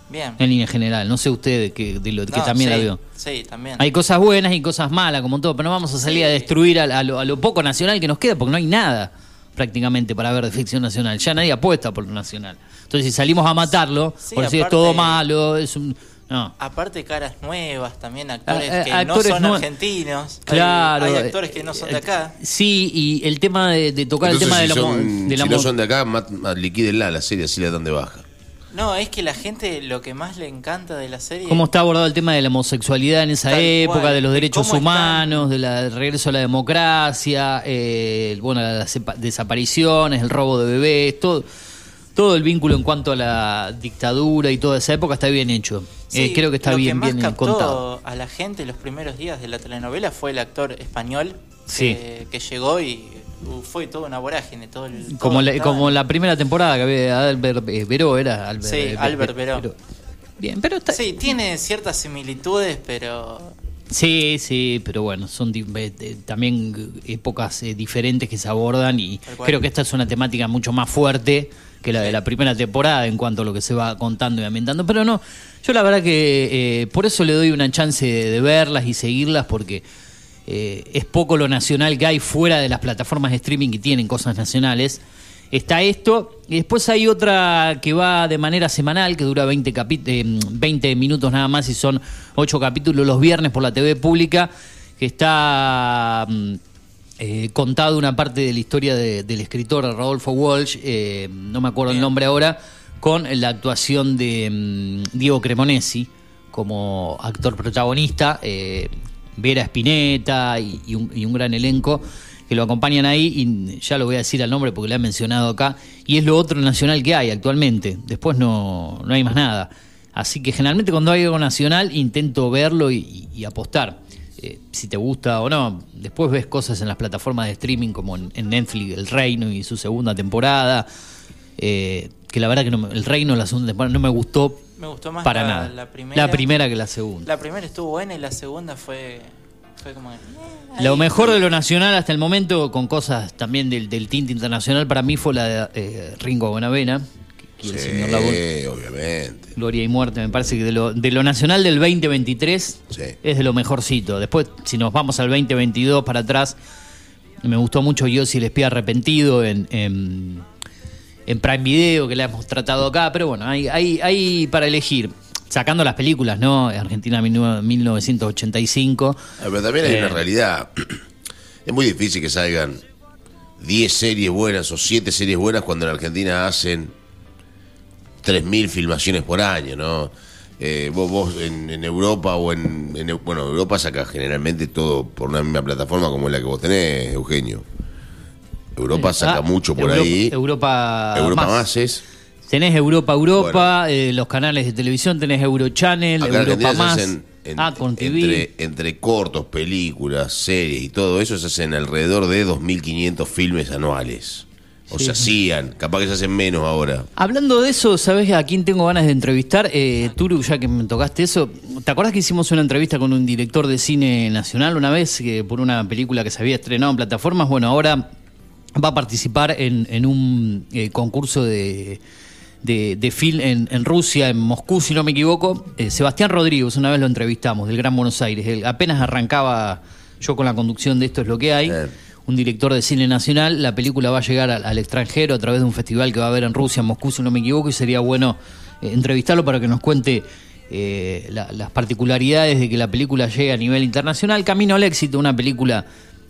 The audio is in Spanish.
Bien. En línea general, no sé usted que, de lo que No, también sí, la vio. Sí, también. Hay cosas buenas y cosas malas, como todo, pero no vamos a salir Sí. a destruir a, a lo, a lo poco nacional que nos queda, porque no hay nada prácticamente para ver de ficción nacional. Ya nadie apuesta por lo nacional. Entonces, si salimos a matarlo, Sí, por decir es todo malo, es un. No. Aparte caras nuevas, también actores Ah, eh, que actores no son argentinos. Hay- Claro. Hay, actores que no son de acá. eh, Sí, y el tema de, de tocar Entonces, el tema de la, son, de la si no son de acá, liquídenla la serie, así la dan de baja. No, es que la gente lo que más le encanta de la serie ¿Cómo está abordado el tema de la homosexualidad en esa época, cual, de los de derechos humanos, del regreso a la democracia, eh, bueno, las desapariciones, el robo de bebés, todo, todo el vínculo en cuanto a la dictadura y toda esa época está bien hecho. Eh, Sí, creo que está lo bien, que más bien captó contado. a la gente los primeros días de la telenovela fue el actor español Sí. que, que llegó y fue toda una vorágine. Todo el, todo Como la, estaba- como la primera temporada que había Albert eh, Veró, era Albert, Sí, Albert Ver- Veró. Bien, pero está, Sí, tiene ciertas similitudes, pero Sí, sí, pero bueno, son eh, eh, también épocas eh, diferentes que se abordan y creo que esta es una temática mucho más fuerte que la de la primera temporada en cuanto a lo que se va contando y ambientando. Pero no, yo la verdad que eh, por eso le doy una chance de, de verlas y seguirlas porque eh, es poco lo nacional que hay fuera de las plataformas de streaming que tienen cosas nacionales. Está esto, y después hay otra que va de manera semanal, que dura 20, capi- eh, 20 minutos nada más y son 8 capítulos los viernes por la TV pública, que está mm, eh, contado una parte de la historia de- del escritor Rodolfo Walsh, eh, no me acuerdo el nombre ahora, con la actuación de mm, Diego Cremonesi como actor protagonista, eh, Vera Spinetta y, un, gran elenco que lo acompañan ahí y ya lo voy a decir al nombre porque lo he mencionado acá. Y es lo otro nacional que hay actualmente. Después no, no hay más nada. Así que generalmente cuando hay algo nacional intento verlo y, apostar. Eh, si te gusta o no después ves cosas en las plataformas de streaming como en, Netflix El Reino y su segunda temporada. Eh, que la verdad que no El Reino la segunda temporada no me gustó Me gustó más para la, nada la primera. la primera que la segunda La primera estuvo buena y la segunda fue, fue como... eh, Lo ahí. mejor de lo nacional hasta el momento, con cosas también del, del tinte internacional, para mí fue la de eh, Ringo Bonavena, que- que el señor Labor- Sí, obviamente. Gloria y Muerte, me parece que de lo, de lo nacional del 2023 Sí. es de lo mejorcito. Después, si nos vamos al 2022 para atrás, me gustó mucho Yo si el espía arrepentido en, en, en Prime Video, que la hemos tratado acá, pero bueno, hay, hay, hay para elegir. Sacando las películas, ¿no? Argentina 1985. Ah, Pero también hay Eh. una realidad. Es muy difícil que salgan 10 series buenas o 7 series buenas cuando en Argentina hacen 3.000 filmaciones por año, ¿no? Eh, vos, vos en, en Europa o en, en- Bueno, Europa saca generalmente todo por una misma plataforma como la que vos tenés, Eugenio. Europa saca Ah, mucho por Europa- ahí. Europa, Europa más. más es. Tenés Europa Europa, eh, los canales de televisión, tenés Eurochannel, Acá Europa Más. hacen en- ah, con TV. entre, entre cortos, películas, series y todo eso se hacen alrededor de 2.500 filmes anuales. O Sí. se hacían, capaz que se hacen menos ahora. Hablando de eso, ¿sabés a quién tengo ganas de entrevistar? Eh, Turu, ya que me tocaste eso, ¿te acordás que hicimos una entrevista con un director de cine nacional una vez que por una película que se había estrenado en plataformas? Bueno, ahora va a participar en, en un eh, concurso de, de, de film en, en Rusia, en Moscú, si no me equivoco. Eh, Sebastián Rodríguez, una vez lo entrevistamos, del Gran Buenos Aires. Él apenas arrancaba yo con la conducción de Esto es lo que hay. Un director de cine nacional. La película va a llegar al, al extranjero a través de un festival que va a haber en Rusia, en Moscú, si no me equivoco, y sería bueno eh, entrevistarlo para que nos cuente eh, la- las particularidades de que la película llegue a nivel internacional. Camino al éxito, una película